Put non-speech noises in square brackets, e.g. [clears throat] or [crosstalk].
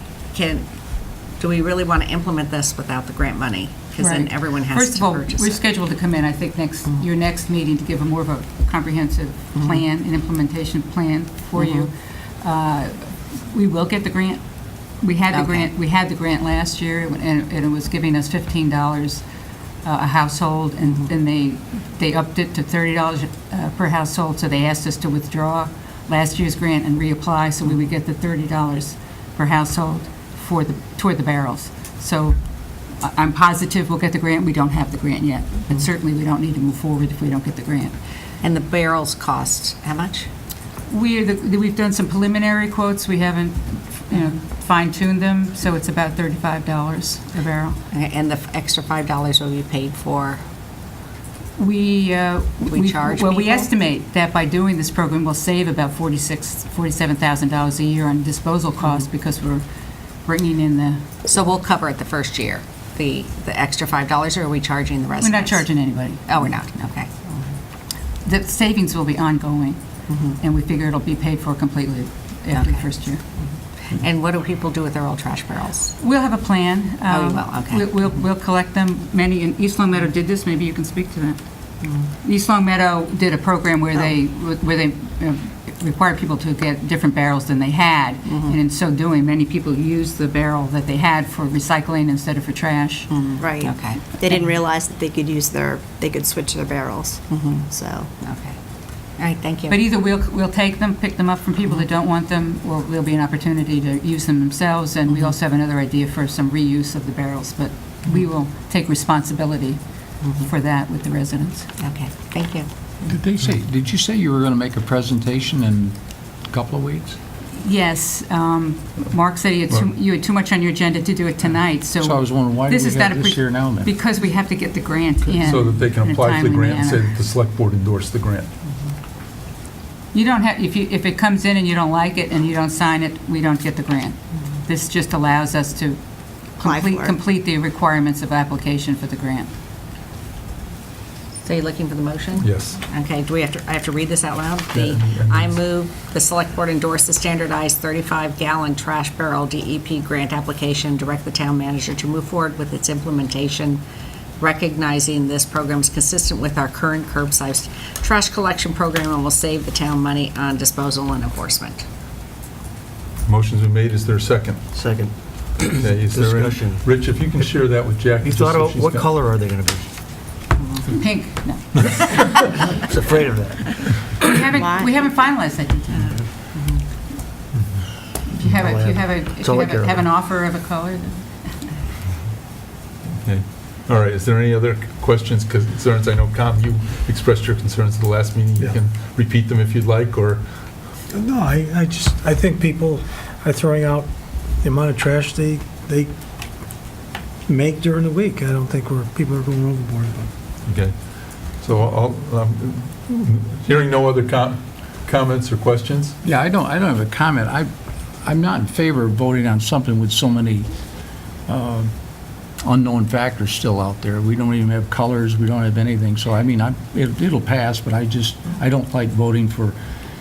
can, do we really want to implement this without the grant money? Because then Right. everyone has First to of all, purchase we're it. scheduled to come in, I think, next, your next meeting to give a more of a comprehensive plan, an implementation plan for you. Uh, We will get the grant. We had the Okay. grant, we had the grant last year, and and it was giving us $15 a household, and then they, they upped it to $30 uh, per household, so they asked us to withdraw last year's grant and reapply, so we would get the $30 per household for the, toward the barrels. So I- I'm positive we'll get the grant. We don't have the grant yet, but certainly we don't need to move forward if we don't get the grant. And the barrels cost, how much? We, are the- we've done some preliminary quotes. We haven't, you know, fine-tuned them, so it's about $35 a barrel. Okay, And the extra $5 will be paid for, We, uh, We charge Well, we people? estimate that by doing this program, we'll save about $46,000, $47,000 a year on disposal costs because we're bringing in the, so we'll cover it the first year, the, the extra $5, or are we charging the we're residents? not charging anybody. Oh, we're not, okay. The savings will be ongoing, and we figure it'll be paid for completely after the Mm-hmm. Okay. first year. And what do people do with their old trash barrels? We'll have a plan. Oh, you Um, will, okay. we'll- We'll, we'll collect them. Many, in East Long Meadow did this, maybe you can speak to that. Mm. East Long Meadow did a program Oh. where they, where they uh, required people to get different barrels than they had, Mm-hmm. and in so doing, many people used the barrel that they had for recycling instead of for trash. Mm-hmm. Right. Okay. They didn't realize that they could use their, they could switch their barrels, so. Okay. All right, thank you. But either we'll, we'll take them, pick them up from people Mm-hmm. that don't want them, or there'll be an opportunity to use them themselves, and we Mm-hmm. also have another idea for some reuse of the barrels, but Mm-hmm. we will take responsibility for that with the residents. Okay, thank you. Did they say, did you say you were going to make a presentation in a couple of weeks? Yes, um, Mark said he had too- you had too much on your agenda to do it tonight, so. So I was wondering, why do we is have not a this pre- here now then? Because we have to get the grant in. So that they can in a apply for the timely grant and say manner. that the select board endorsed the grant. You don't have, if you, if it comes in and you don't like it and you don't sign it, we don't get the grant. This just allows us to Apply complete, for it. complete the requirements of application for the grant. So you're looking for the motion? Yes. Okay, do we have to, I have to read this out loud? Yeah, The, I mean, I move the Select Board endorse the standardized 35-gallon trash barrel DEP grant application, direct the town manager to move forward with its implementation, recognizing this program is consistent with our current curbside trash collection program and will save the town money on disposal and enforcement. Motion's been made, is there a second? Second. Okay, [clears throat] is there any- Discussion. Rich, if you can share that with Jackie. You just thought so about she's what got- color are they going to be? Pink, no. I was afraid of that. We haven't, Why? Mm-hmm. we haven't finalized that detail. If you have, a- if you have, a if That's you all I have care a- have an about. offer of a color, then. Okay. All right, is there any other questions, concerns? I know, Com, you expressed your concerns at the last meeting. You Yeah. can repeat them if you'd like, or, No, I, I just, I think people are throwing out the amount of trash they, they make during the week. I don't think we're, people are going overboard. okay. So I'll, um, hearing no other com- comments or questions? Yeah, I don't, I don't have a comment. I, I'm not in favor of voting on something with so many uh, unknown factors still out there. We don't even have colors, we don't have anything, so I mean, I, it- it'll pass, but I just, I don't like voting for,